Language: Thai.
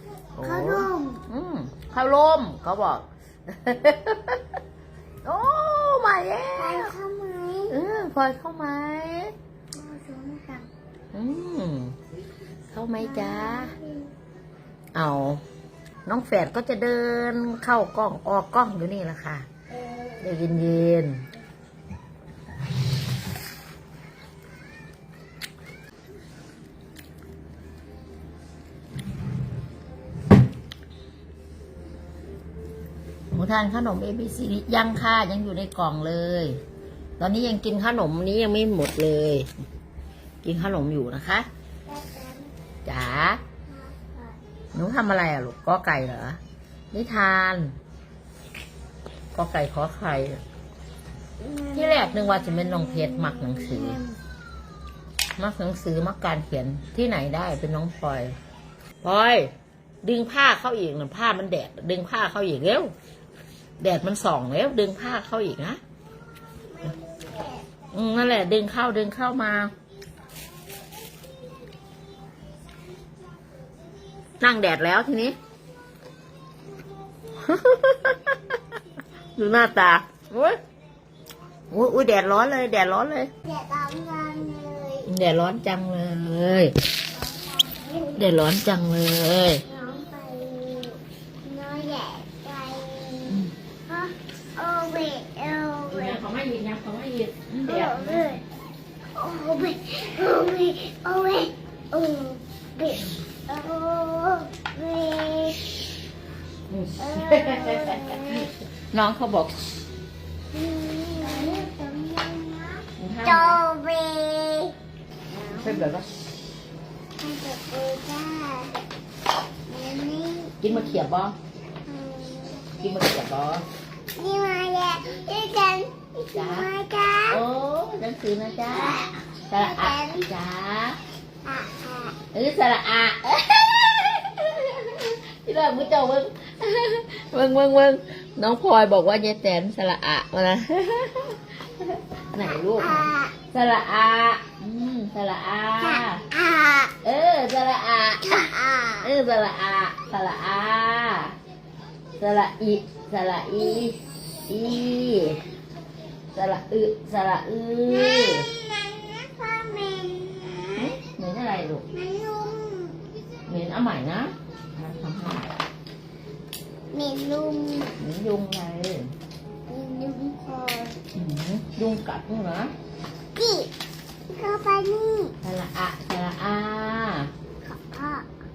โอ้ข้าวต้มอืมข้าวล้มเขาบอก โอ้มาแล้ไปวเข้าไหมเออพลอยเข้าไหมมาสมกับอืมเข้าไหมจ๊ะเอาน้องแฝดก็จะเดินเข้ากล้องออกกล้องอยู่นี่แหละค่ะเออเดี๋ยวเย็นๆ ทานขนม A B C ยังค่ะยังอยู่ในกล่องเลย ตอนนี้ยังกินขนมนี้ยังไม่หมดเลย กินขนมอยู่นะคะจ๋าหนูทำอะไรอะลูกก็ไก่เหรอนิทานก็ไก่ขอไข่ที่แรกนึกว่าจะเป็นน้องเพชรมักหนังสือ มักหนังสือมักการเขียนที่ไหนได้เป็นน้องพลอยพลอย ดึงผ้าเข้าอีกนะผ้ามันแดดดึงผ้าเข้าอีกเร็ว แดดมันส่องแล้ว ดึงผ้าเข้าอีกนะอืมนั่นแหละ ดึงเข้าดึงเข้ามา นั่งแดดแล้วทีนี้ ดูหน้าตาโอ้ยโอ้ยอุ๊ยแดดร้อนเลย แดดร้อนเลยเดี๋ยวตามกันเลย แดดร้อนจังเลยแดดร้อนจังเลย เวเขาไม่ยินนะเขาไม่ยินโอเวโอเวโอเวโอเวโอเวโอเวน้องเขาบอกโจเวเป็นแบบว่าให้เด็กดูจ้าอันนี้กินมะเขียบบ่อืมกินมะเขียบบ่นี่มาแล้วนี่กันมา จ้าโอ้หนังสือนะจ๊ะสระอะจ้าอะอะเออสระอะที่เรามือเจ้าเบิ้งเบิ้งเบิ้งเบิ้งน้องพลอยบอกว่ายายแตนสระอะมานะไหนลูกอะสระอาอืมสระอาอะเออสระอาอะเออสระอาสระอาสระอีสระอีอี สระอึสระอือนั่นนะพ่อเมนเหม็นอะไรลูกมันนุ่มเหม็นเอาใหม่นะทำให้เมนนุ่มเหม็นยุงไงเมนนุ่มคออืมยุงกัดนี่นะกี่เข้าไปนี่สระอะสระอาขอพ่อ